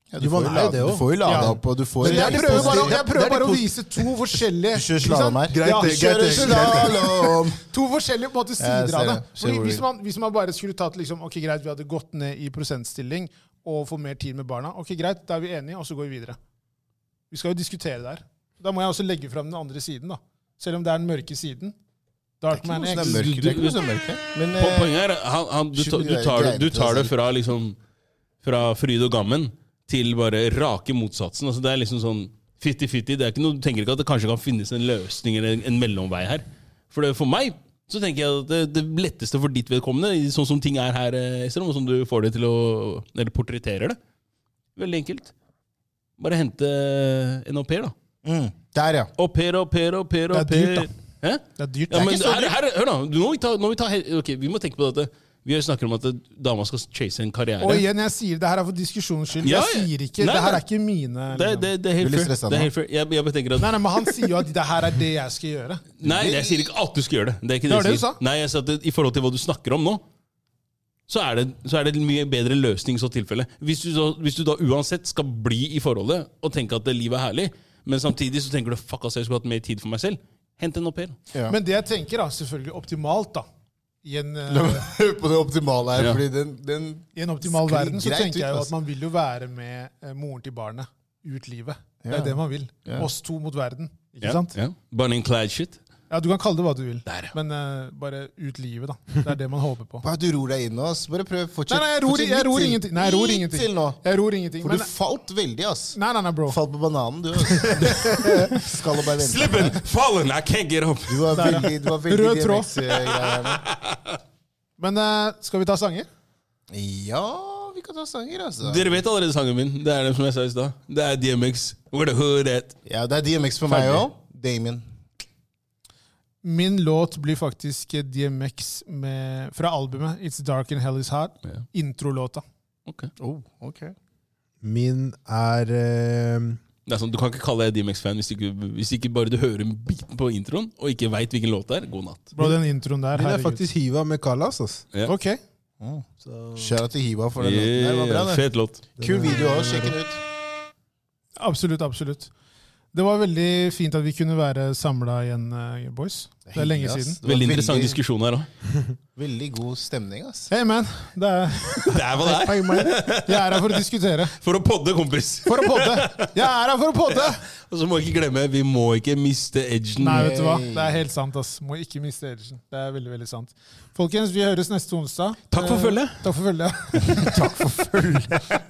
ja Jo, man jo er lada- jo det også. du får jo lada Ja. opp, og du får Men jeg prøver bare, å- positive- jeg prøver det er bare å det vise to forskjellige Du kjører ikke sant? slalom her. Ja, Greit, det, greit, kjører det, greit, slalom. Slalom! To forskjellige på en måte, sider ser av det. det. Ser Fordi hvor hvis, du- man, hvis man bare skulle tatt liksom, ok greit, vi hadde gått ned i prosentstilling og få mer tid med barna, ok greit, da er vi enige, og så går vi videre. Vi skal jo diskutere der. Da må jeg også legge fram den andre siden, da. Selv om det er den mørke siden. Dark Man Det X. er ikke mørkt, det er ikke noe som er mørkt her. Men Po- eh, Poenget er han, han, du, ta- du, tar det, du tar det fra liksom Fra fryd og gammen til bare rake motsatsen. Altså, det er liksom sånn fitti-fitti. Det er ikke noe, du tenker ikke at det kanskje kan finnes en løsning eller en, en mellomvei her. For, det, for meg så tenker jeg at det, det letteste for ditt vedkommende, i- sånn som ting er her, eh, Esther, og som du får det til å Eller portretterer det. Veldig enkelt. Bare hente en au pair, da. mm, Der, ja. Au pair, au pair, au pair. au Det er dyrt, pair. Hæ? Det er dyrt. Ja, men det er her, her, hør da, du- nå må vi, ta, nå må vi, ta, he- ok, vi må tenke på dette. Vi snakker om at dama skal chase en karriere. Og igjen, jeg sier det her er for diskusjonens skyld. Ja, jeg ja. sier ikke Nei, Det her nei. er ikke mine det, liksom. det, det er helt Blir litt fair. stressa Det er nå. helt fair. Jeg, jeg bare tenker at Nei, nei, men han sier jo at det her er det jeg skal gjøre. Nei, jeg sier ikke at du skal gjøre det. Det er ikke det, Det var det jeg du sier. sa. Nei, jeg sa at det, I forhold til hva du snakker om nå, så er det, så er det en mye bedre løsning i så tilfelle. Hvis du, da, hvis du da uansett skal bli i forholdet og tenke at det livet er herlig, men samtidig så tenker du fuck ass, jeg skulle hatt mer tid for meg selv, hent en au pair. Ja. Men det jeg tenker, da, selvfølgelig optimalt, da. I en, eh, Hør på det optimale her, Ja. fordi den, den I en optimal Sklir verden så greit tenker ut, jeg jo at altså. man vil jo være med eh, moren til barnet ut livet. Det er det man vil. Oss to mot verden. Ikke Ja, sant? ja. Bunny and Clyde shit. Ja, Du kan kalle det hva du vil, Der, ja. men eh, bare ut livet, da. Det er det man håper på. Hva, Du ror deg inn nå, ass. Bare prøv. Fortsett. Nei, nei, jeg ror, fortsett jeg litt ror til. ingenting. Nei, jeg ror Litt ingenting. til nå. Jeg ror ingenting. For Men, eh, du falt veldig, ass. nei, nei, nei, bro. Falt på bananen, du. ass. Skal og bare vente. Slippin', fallen, I can't get up. Du var Der, ja. veldig, du var veldig Rød tråd. DMX-greier nå. Men eh, skal vi ta sanger? Ja, vi kan ta sanger, altså. Dere vet allerede sangen min. Det er det som jeg sa i stad. Det er DMX. Where the hood at? Ja, det er DMX for meg òg. Damien. Min låt blir faktisk eh, DMX med, fra albumet It's Dark and Hell Is Hard. Introlåta. Oh, Min er eh, Det er sånn, Du kan ikke kalle deg DMX-fan hvis, ikke- hvis ikke bare du hører biten på introen og ikke veit hvilken låt det er. God natt. Bro, den introen der, Min er herregud. faktisk Hiva med Kalas. ass. Ok. Mm. Kjære til Hiva for den låten. der, det var bra, Yeah, det. fet låt. Kul video òg, sjekk den ut. Absolutt, absolutt. Det var veldig fint at vi kunne være samla igjen, eh, boys. Det er lenge Hyggelig, siden. ass. Det var Veldig interessant diskusjon her òg. Veldig god stemning, ass. Hey man, det er, Det er hva det er! jeg er her for å diskutere. For å podde, kompis. For å podde! Jeg er her for å podde! Og så må vi ikke glemme, vi må ikke miste edgen. Nei, vet du hva. Det er helt sant. ass. Må ikke miste edgen. Det er veldig, veldig sant. Folkens, vi høres neste onsdag. Takk for Eh, følget. Takk for følget.